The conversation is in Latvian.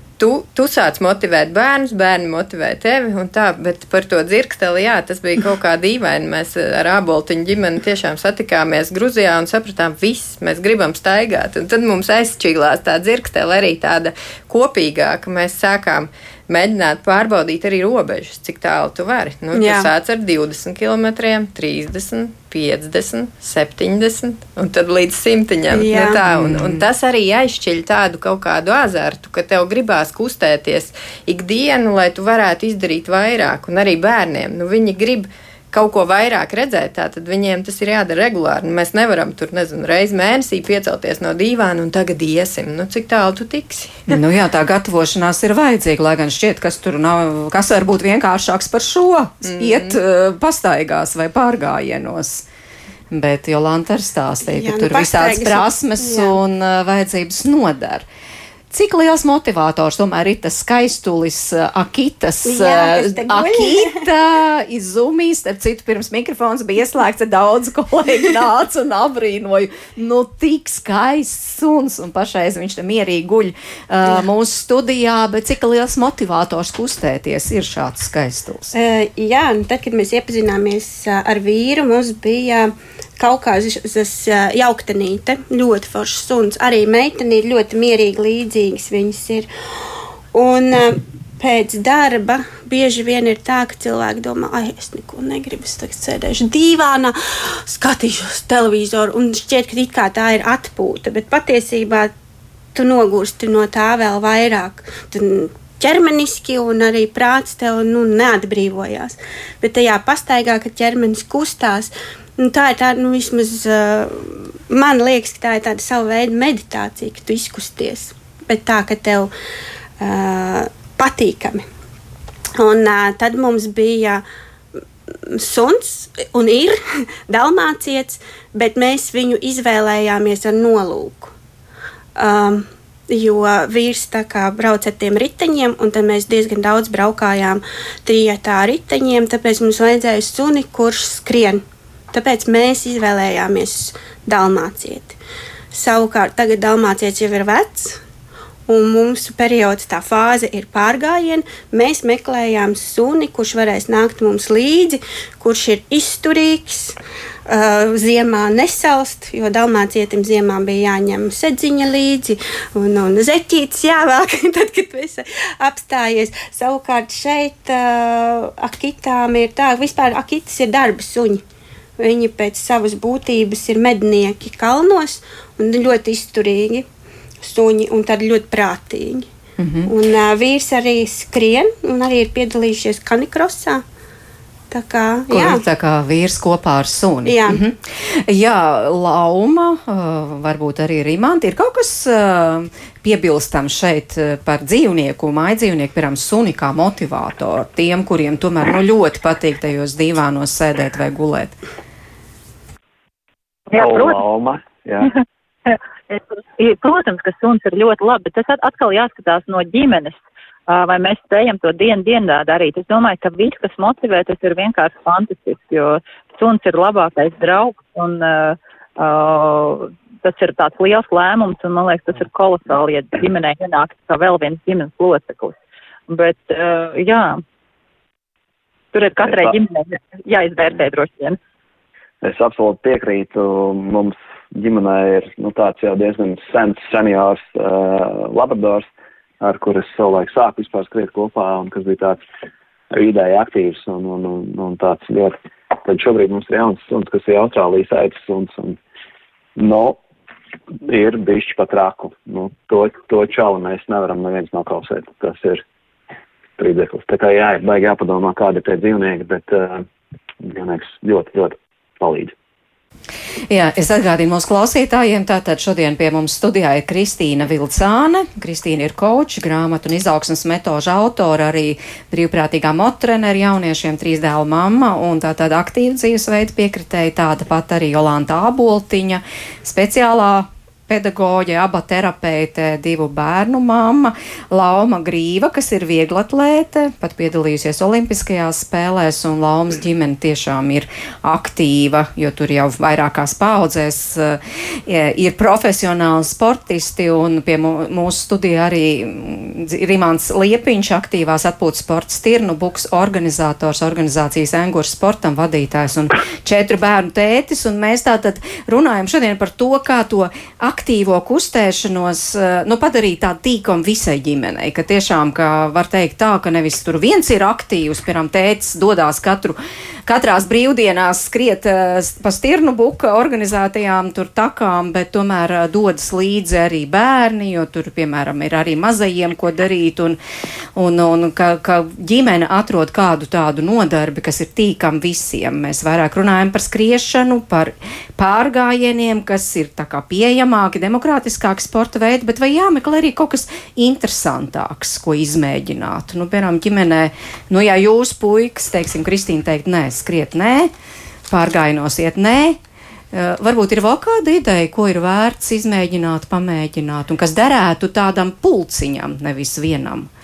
Tu, tu sāc motivēt bērnus, bērni motivē tevi, tā, bet par to dzirksteli, jā, tas bija kaut kā dīvaini. Mēs ar aboltiņu ģimeni tiešām satikāmies Gruzijā un sapratām, viss, mēs gribam staigāt. Un tad mums aizšķīlās tā dzirksteli arī tāda kopīgāka. Mēs sākām uh, mēģināt pārbaudīt arī robežas, cik tālu tu vari. Nu, tu sāc ar 20 km, 30, 50, 70 un tad līdz simtiņam. Nu, tā, un, un tas arī aizšķiļ tādu kaut kādu azartu, ka tev gribās kustēties ikdienu, lai tu varētu izdarīt vairāk. Un arī bērniem, nu, viņi grib kaut ko vairāk redzēt, tad viņiem tas ir jādara regulāri. Mēs nevaram tur, nezinu, reizi mēnesī piecelties no dīvāna un tagad iesim. Nu, cik tālu tu tiksi? nu, jā, tā gatavošanās ir vajadzīga, lai gan šķiet, kas tur nav, kas var būt vienkāršāks par šo, mm. iet uh, pastaigās vai pārgājienos. Bet Jolanta ar stāstīja, ka jā, nu, tur visādas prasmes jā. un uh, vajadzības nodara. Cik liels motivators? Tomēr ir tas skaistulis, uh, Akitas, Jā, uh, Akita izzumīs, starp citu, pirms mikrofons bija ieslēgts, daudz kolēģi nāca un abrīnoju, nu tik skaists suns, un pašreiz viņš te mierīgi guļ uh, mūsu studijā, bet cik liels motivators kustēties? Ir šāds skaistulis? Uh, jā, nu tad, kad mēs iepazināmies ar vīru, mums bija kaut kādas jauktenīte, ļoti foršs suns. Arī meitene ir ļoti mierīgi līdzīgas viņas ir. Un pēc darba bieži vien ir tā, ka cilvēki domā, ah, es neko negribu, es tagad sēdēšu dīvānā, skatīšos televizoru un šķiet, ka tā ir atpūta, bet patiesībā tu nogursti no tā vēl vairāk. Tu ķermeniski, un arī prāts tev nu, neatbrīvojās. Bet tajā pastaigā, kad ķermenis kustās, nu, tā ir tāda, nu, vismaz uh, man liekas, ka tā ir tāda sava veida meditācija, ka tu izkusties, bet tā, ka tev uh, patīkami. Un uh, tad mums bija suns un ir dalmāciets, bet mēs viņu izvēlējāmies ar nolūku. Um, jo vīrs brauc ar tiem riteņiem, un tad mēs diezgan daudz braukājām trijotā riteņiem, tāpēc mums vajadzēja suni, kurš skrien. Tāpēc mēs izvēlējāmies dalmācieti. Savukārt tagad dalmācietis jau ir vecs, un mūsu periods, tā fāze ir pārgājiena. Mēs meklējām suni, kurš varēs nākt mums līdzi, kurš ir izturīgs. Uh, ziemā nesalst, jo dalmācietim ziemā bija jāņem sedziņa līdzi un, un zeķītis jāvelk, tad, kad viss apstājies. Savukārt šeit uh, akitām ir tā, vispār akitas ir darba suņi. Viņi pēc savas būtības ir mednieki kalnos un ļoti izturīgi suņi un tad ļoti prātīgi. Mm -hmm. Un uh, vīrs arī skrien un arī ir piedalījušies kanikrosā. Tā kā, Kur jā. tā kā vīrs kopā ar suni. Jā, -hmm. jā lauma, varbūt arī rimanti. Ir kaut kas piebilstams šeit par dzīvnieku, māju dzīvnieku, piemēram, suni kā motivātoru tiem, kuriem tomēr nu, ļoti patīk tajos divānos sēdēt vai gulēt. Jā, protams. Protams, ka suns ir ļoti labi, bet tas atkal jāskatās no ģimenes, vai mēs spējam to dienu dienā darīt. Es domāju, ka viss, kas motivē, tas ir vienkārši fantastisks, jo suns ir labākais draugs un uh, uh, tas ir tāds liels lēmums un man liekas, tas ir kolosāli, ja ģimenē ienāk kā vēl viens ģimenes loceklis. Bet, uh, jā, tur ir katrai ģimenei jāizvērtē droši vien. Es absolūti piekrītu. Mums ģimenē ir nu, tāds jau diezgan sens seniors uh, labradors, ar kuru es savulaik sāku vispār skriet kopā un kas bija tāds vidēji aktīvs un, un, un, un tāds ļoti. Tad šobrīd mums ir jauns suns, kas ir Austrālijas aitas suns un, nu, ir bišķi pat raku. Nu, to, to čalu mēs nevaram neviens nokausēt. Tas ir strīdeklis. Tā kā jā, ir baigi jāpadomā, kādi ir tie dzīvnieki, bet uh, dzīvnieks ļoti, ļoti palīdz. Jā, es atgādinu mūsu klausītājiem, tātad šodien pie mums studijā ir Kristīna Vilcāne. Kristīna ir koča, grāmatu un izaugsmas metožu autora, arī brīvprātīgā motrenera jauniešiem, trīs dēlu mamma un tātad aktīva dzīvesveida piekritēja, tāda pat arī Jolanta Aboltiņa, speciālā pedagoģe, aba terapeite, divu bērnu mamma, Lauma Grīva, kas ir vieglatlēte, pat piedalījusies Olimpiskajās spēlēs, un Laumas ģimene tiešām ir aktīva, jo tur jau vairākās paudzēs uh, ir profesionāli sportisti, un pie mūsu studijā arī mm, Rimants Liepiņš, aktīvās atpūtas sporta stirnu buks organizators, organizācijas Engurs sportam vadītājs un četru bērnu tētis, un mēs tātad runājam šodien par to, kā to aktīvo kustēšanos eh, nu, padarīt tādu tīkumu visai ģimenei. Ka tiešām, ka var teikt tā, ka nevis tur viens ir aktīvs, piemēram, tētis dodas katru, katrās brīvdienās skriet uh, pa stirnu buka organizētajām tur takām, bet tomēr uh, dodas līdzi arī bērni, jo tur, piemēram, ir arī mazajiem ko darīt, un, un, un ka, ka ģimene atrod kādu tādu nodarbi, kas ir tīkam visiem. Mēs vairāk runājam par skriešanu, par pārgājieniem, kas ir tā kā pieejamā pieejamāki, demokrātiskāki sporta veidi, bet vai jāmeklē arī kaut kas interesantāks, ko izmēģināt? Nu, piemēram, ģimenē, nu, ja jūs puikas, teiksim, Kristīna teikt, nē, skriet nē, pārgājienos iet nē. Uh, varbūt ir vēl kāda ideja, ko ir vērts izmēģināt, pamēģināt, un kas derētu tādam pulciņam, nevis vienam.